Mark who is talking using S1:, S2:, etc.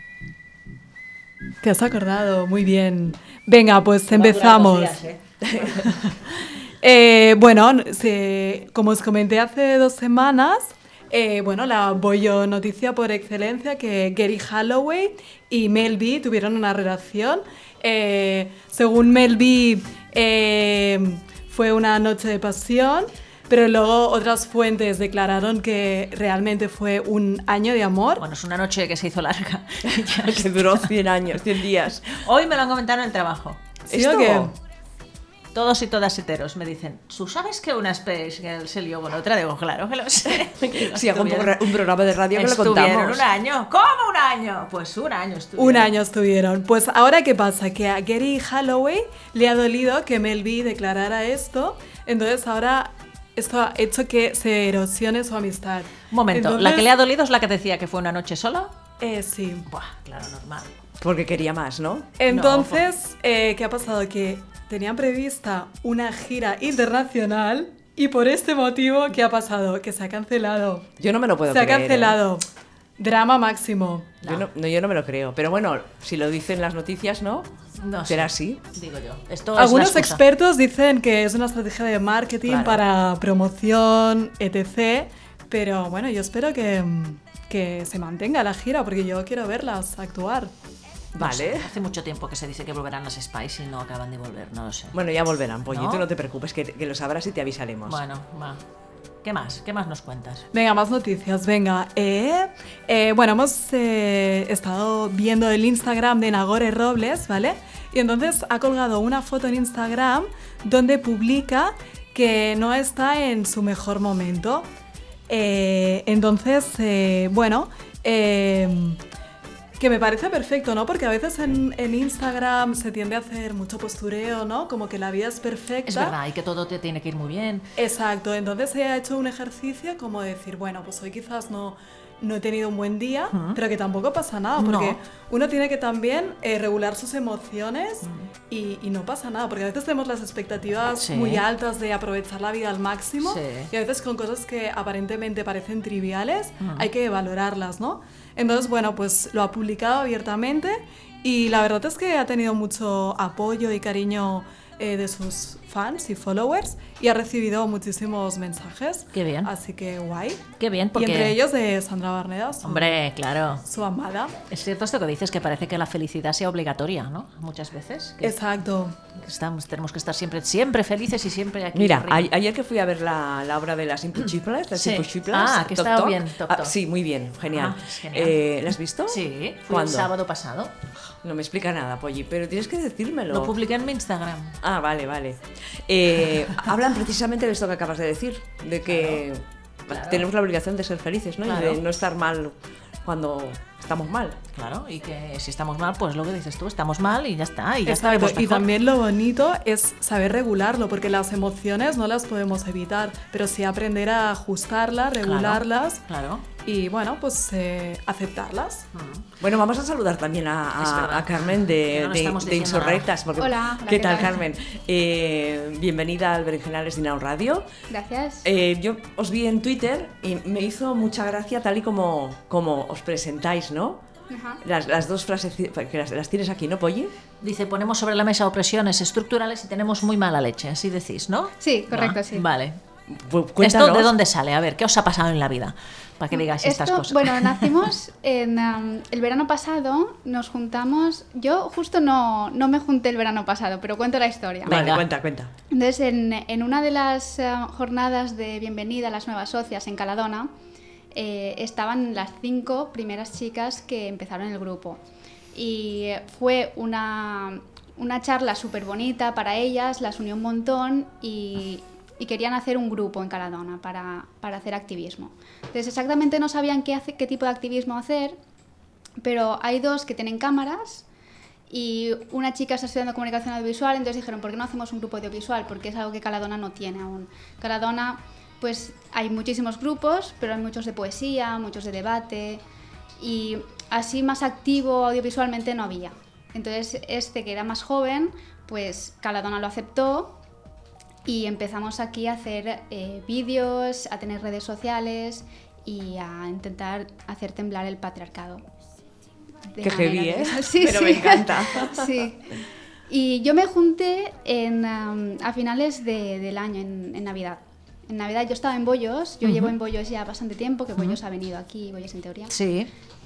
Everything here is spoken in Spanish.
S1: te has acordado, muy bien. Venga, pues
S2: Va a durar
S1: empezamos.
S2: dos días, ¿eh?
S1: Eh, bueno, se- como os comenté hace dos semanas, eh, bueno, la bollo noticia por excelencia que Gary Holloway y Mel B tuvieron una relación. Eh, según Mel B, eh, fue una noche de pasión, pero luego otras fuentes declararon que realmente fue un año de amor.
S2: Bueno, es una noche que se hizo larga. Ya
S3: que duró 100 años, 100 días.
S2: Hoy me lo han comentado en el trabajo.
S1: ¿Sí o
S3: ¿Esto?
S1: qué?
S2: Todos y todas heteros me dicen, ¿tú sabes que una Space Girl se lió con otra? Digo, claro que lo sé.
S3: Sí, hago un,
S2: Estuvieron-
S3: progr- un programa de radio que lo
S2: Estuvieron
S3: contamos.
S2: un año. ¿Cómo un año? Pues un año estuvieron.
S1: Un año estuvieron. Pues ahora qué pasa, que a Gary Holloway le ha dolido que Mel B declarara esto, entonces ahora esto ha hecho que se erosione su amistad.
S2: Un momento, ¿la
S1: Entonces-
S2: que le ha dolido es la que decía que fue una noche sola?
S1: Eh, sí.
S2: Buah, claro, normal.
S3: Porque quería más, ¿no?
S1: Entonces, eh, ¿qué ha pasado? Que tenían prevista una gira internacional y por este motivo, ¿qué ha pasado? Que se ha cancelado.
S3: Yo no me lo puedo
S1: se ha
S3: creer. ¿eh?
S1: cancelado. Drama máximo.
S3: Yo no, no, yo no me lo creo. Pero bueno, si lo dicen las noticias, ¿no?
S2: No sé.
S3: ¿Será así?
S2: Digo yo. Esto es
S1: Algunos
S2: una excusa.
S1: expertos dicen que es una estrategia de marketing
S3: Claro.
S1: para promoción, etc. Pero bueno, yo espero que, mm, que se mantenga la gira porque yo quiero verlas actuar.
S3: Vale.
S2: Hace mucho tiempo que se dice que volverán las Spice y no acaban de volver, no lo sé.
S3: Bueno, ya volverán, Polly.
S2: ¿No?
S3: Tú no te preocupes, que, que lo sabrás y te avisaremos.
S2: Bueno, va. ¿Qué más? ¿Qué más nos cuentas?
S1: Venga, más noticias, venga. Eh, eh, bueno, hemos eh, estado viendo el Instagram de Nagore Robles, ¿vale? Y entonces ha colgado una foto en Instagram donde publica que no está en su mejor momento. Eh, entonces, eh, bueno, eh, que me parece perfecto, ¿no? Porque a veces en, en Instagram se tiende a hacer mucho postureo, ¿no? Como que la vida es perfecta.
S2: Es verdad, y que todo te tiene que ir muy bien.
S1: Exacto, entonces he hecho un ejercicio como de decir, bueno, pues hoy quizás no, no he tenido un buen día, pero que tampoco pasa nada, porque
S2: No.
S1: uno tiene que también eh, regular sus
S2: Mm.
S1: emociones y, y no pasa nada, porque a veces tenemos las expectativas
S2: Sí.
S1: muy altas de aprovechar la vida al máximo
S2: Sí.
S1: y a veces con cosas que aparentemente parecen triviales hay que valorarlas, ¿no? Entonces, bueno, pues lo ha publicado abiertamente y la verdad es que ha tenido mucho apoyo y cariño eh, de sus fans y followers y ha recibido muchísimos mensajes.
S2: Qué bien.
S1: Así que guay.
S2: Qué bien, porque...
S1: Y entre ellos mm. de Sandra Barneda, su,
S2: Hombre, claro.
S1: su amada.
S2: Es cierto esto que dices, que parece que la felicidad sea obligatoria, ¿no? Muchas veces. Que
S1: Exacto.
S2: que estamos, tenemos que estar siempre, siempre felices y siempre aquí.
S3: Mira,
S2: arriba.
S3: a- ayer que fui a ver la, la obra de las Impossibles, las
S2: Sí.
S3: Impossibles,
S2: Ah, que
S3: Toc
S2: estaba
S3: Toc.
S2: bien, Toc
S3: Ah,
S2: Toc.
S3: sí, muy bien, genial.
S2: Ah, es genial.
S3: Eh, ¿La has visto?
S2: Sí, fue el
S3: ¿Cuándo?
S2: sábado pasado.
S3: No me explica nada, Polly, pero tienes que decírmelo.
S2: Lo publiqué en mi Instagram.
S3: Ah, vale, vale. Eh, hablan precisamente de esto que acabas de decir, de que
S2: claro.
S3: tenemos la obligación de ser felices, ¿no? Y
S2: Claro.
S3: de no estar mal cuando estamos mal.
S2: Claro, y que si estamos mal, pues lo que dices tú, estamos mal y ya está. Y ya
S1: Exacto,
S2: estaremos
S1: y
S2: mejor.
S1: también lo bonito es saber regularlo, porque las emociones no las podemos evitar, pero sí aprender a ajustarlas,
S2: Claro,
S1: regularlas
S2: Claro. Mm.
S1: y bueno, pues eh, aceptarlas.
S3: Bueno, vamos a saludar también a, a-
S2: Es verdad.
S3: a Carmen
S2: Que
S3: de,
S2: no nos
S3: de-
S2: estamos
S3: de
S2: diciendo
S3: Insurrectas. porque-
S4: Hola, hola,
S3: ¿qué
S4: ¿qué
S3: tal,
S4: tal?
S3: Carmen? Eh, bienvenida al Berenjenales Dinao Radio.
S4: Gracias.
S3: Eh, yo os vi en Twitter y me hizo mucha gracia tal y como, como os presentáis, ¿no?
S4: Ajá.
S3: Las, las dos frases que las, las tienes aquí, ¿no, Polly?
S2: Dice, ponemos sobre la mesa opresiones estructurales y tenemos muy mala leche, así decís, ¿no?
S4: Sí, correcto,
S2: Ah,
S4: sí.
S2: Vale.
S3: Pu- Pues, cuéntanos.
S2: ¿Esto de dónde sale? A ver, ¿qué os ha pasado en la vida? Para que digáis estas
S4: Mm, Esto-
S2: cosas.
S4: Bueno, nacimos en am, el verano pasado, nos juntamos. Yo justo no, no me junté el verano pasado, pero cuento la historia.
S3: Vale,
S2: Venga.
S3: cuenta, cuenta.
S4: Entonces, en, en una de las eh, jornadas de bienvenida a las nuevas socias en Caladona, eh, estaban las cinco primeras chicas que empezaron el grupo. Y eh, fue una, una charla súper bonita para ellas, las unió un montón y, y querían hacer un grupo en Caladona para, para hacer activismo. Entonces, exactamente no sabían qué, hace- qué tipo de activismo hacer, pero hay dos que tienen cámaras y una chica está estudiando comunicación audiovisual, entonces dijeron, ¿por qué no hacemos un grupo audiovisual? Porque es algo que Caladona no tiene aún. Caladona, pues hay muchísimos grupos, pero hay muchos de poesía, muchos de debate, y así más activo audiovisualmente no había. Entonces este que era más joven, pues Caladona lo aceptó y empezamos aquí a hacer eh, vídeos, a tener redes sociales y a intentar hacer temblar el patriarcado. De
S3: Qué
S4: manera
S3: heavy, ¿eh?
S4: diversa. Sí,
S3: Pero
S4: sí.
S3: me encanta.
S4: sí. Y yo me junté en, am, a finales de- del año, en, en Navidad. En Navidad yo estaba en Bollos, yo llevo en Bollos ya bastante tiempo, que Bollos ha venido aquí, Bollos en teoría.
S2: Sí.